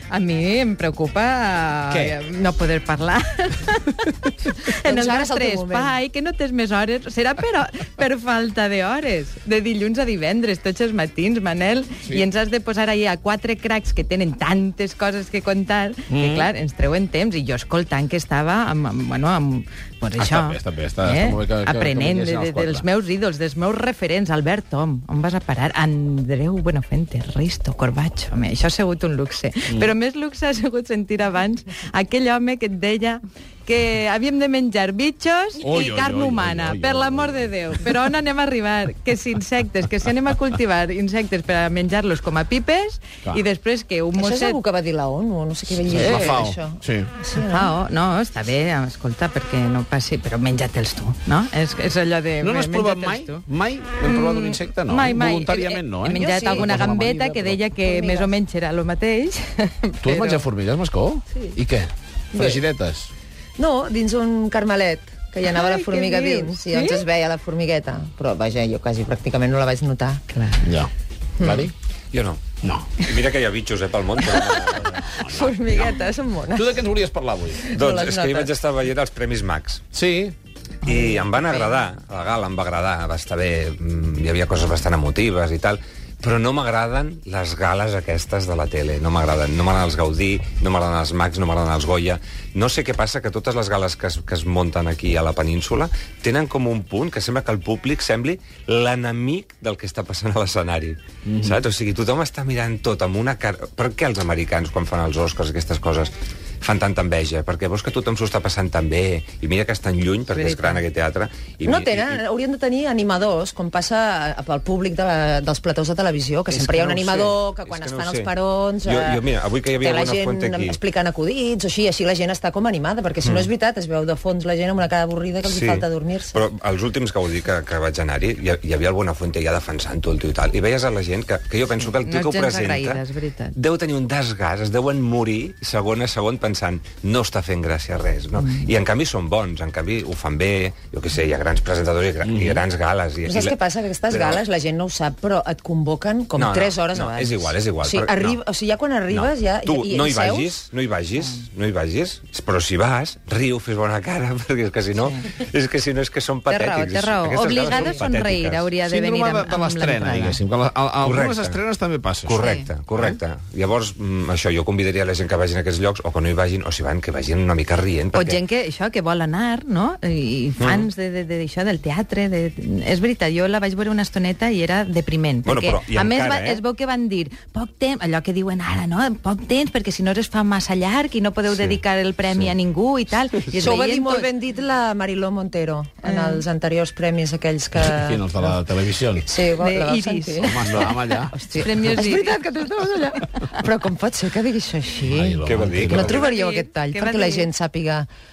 A mi em preocupa eh, Què? no poder parlar. en Doncs el ara és el nostre teu moment. espai, que no tens més hores. Serà per, per falta d'hores. De dilluns a divendres, tots els matins, Manel. Sí. Sí. I ens has de posar ahir a quatre cracs que tenen tantes coses que contar, mm. que, clar, ens treuen temps. I jo escoltant que estava amb, amb, bueno, amb pues Ah, això. eh, està bé, està bé, està- està molt bé que- que- que Aprenent vinguessin de, els de, dels quatre. meus ídols, dels meus referents. Albert Tom, on vas a parar? Andreu Buenafuente, Risto, Corbacho. Home, això ha sigut un luxe. Mm. Però més luxe ha sigut sentir abans aquell home que et deia que havíem de menjar bitxos Oi, i oi, carn oi, oi, humana, oi, per oi, l'amor oi. de Déu. Però on anem a arribar? Que si insectes, que si anem a cultivar insectes per a menjar-los com a pipes Clar. i després que un Això és mosset... algú que va dir la ONU, no sé què va dir. la FAO. Això. Sí. eh? Ah, oh, no, està bé, escolta, perquè no passi, però menja-te'ls tu, no? És, és allò de... No n'has provat menja-te'ls mai? Eh, tu. Mai? Mm. Hem provat un insecte? No. Mai, mai. Voluntàriament no, He eh? menjat Jo sí. alguna Poso la mà gambeta lliure, que però- deia que Formigues. més o menys era el mateix. Tu has menjat formigues, Mascó? Sí. I què? Fregidetes? No, dins un carmelet que hi anava Ai, la formiga què dius? dins i doncs Sí? es veia la formigueta. Però, vaja, jo quasi pràcticament no la vaig notar. Clar. Ja. Mm. Mari? Jo no. No. I mira que hi ha bitxos, eh, pel món. Però... Formiguetes, són Tu mones. de què ens volies parlar avui? doncs les és notes. que ahir vaig estar veient els Premis Max. Sí. I em van agradar, la gala em va agradar, va estar bé, mm, hi havia coses bastant emotives i tal, però no m'agraden les gales aquestes de la tele, no m'agraden, no m'agraden els Gaudí, no m'agraden els Max, no m'agraden els Goya. No sé què passa, que totes les gales que es, que es munten aquí a la península tenen com un punt que sembla que el públic sembli l'enemic del que està passant a l'escenari, mm Mhm. -hmm. saps? O sigui, tothom està mirant tot amb una cara... Per què els americans, quan fan els Oscars, aquestes coses, fan tanta enveja? Perquè veus que tothom s'ho està passant tan bé, i mira que estan lluny, perquè és veritat. gran aquest teatre. I No mi- tenen, i- haurien de tenir animadors, com passa pel públic de la, dels platós de televisió, que És sempre que hi ha un no ho sé. animador, És que quan que es no fan ho els sé. parons... Jo- eh, jo, mira, avui que hi havia té la alguna fuente gent aquí. Mm. explicant acudits, o així, així la gent està com animada, perquè si no és veritat, es veu de fons la gent amb una cara avorrida que els sí. falta dormir-se. Però els últims que vull dir que, que vaig anar-hi, hi, ha- hi havia el Buenafuente ja defensant-ho, el tio i tal. I veies a la gent que, que jo penso que el No tio que ho gens presenta... agraïda, és veritat. Deu tenir un desgast, es deuen morir segon a segon pensant no està fent gràcia res, no? Mm. I en canvi són bons, en canvi ho fan bé, jo què sé, hi ha grans presentadors i, gra mm. i grans gales. I, Però saps i la- què passa? Que aquestes però- gales la gent no ho sap, però et convoquen com No, no, 3 hores no, abans. és igual, és igual, O sigui, però- arriba, no. o sigui ja quan arribes... Ja, Tu ja, no hi seus, vagis, no hi vagis, Ah. no hi vagis, però si vas, riu, fes bona cara, perquè és que si no, és que si no és que són Té patètics. raó, té raó. Aquestes gales Obligada a són somreir patètiques. hauria de venir Síndrome de, amb, de amb l'estrena, l'entrada. diguéssim. Que la, a, a algunes Correcte. estrenes també passa això. Correcte, Sí. Ah. correcte. Llavors, mm, això, jo convidaria la gent que vagin a aquests llocs, o que no hi vagin, o si van, que vagin una mica rient. O gent que, això, que vol anar, no? I i fans mm. de, de, de, això, del teatre... De... És veritat, jo la vaig veure una estoneta i era depriment. Bueno, perquè, però, i a més, encara, va, eh? es veu que van dir poc temps, allò que diuen ara, no? Poc temps, perquè si no es fa massa llarg i no podeu sí. dedicar el premi sí. a ningú i tal. I es Això ho va veien dir molt tots- ben dit la Mariló Montero en els anteriors premis aquells que... Quin, els de la televisió? Sí, va, De la vau Iris. sentir. Home, estàvem allà. Hòstia, Premis és Iris. veritat que tu estaves allà. Però com pot ser que diguis així? Ai, la Què vol mare. dir? Què no vol dir? trobaríeu Què va dir? aquest tall Què va perquè la dir? gent sàpiga...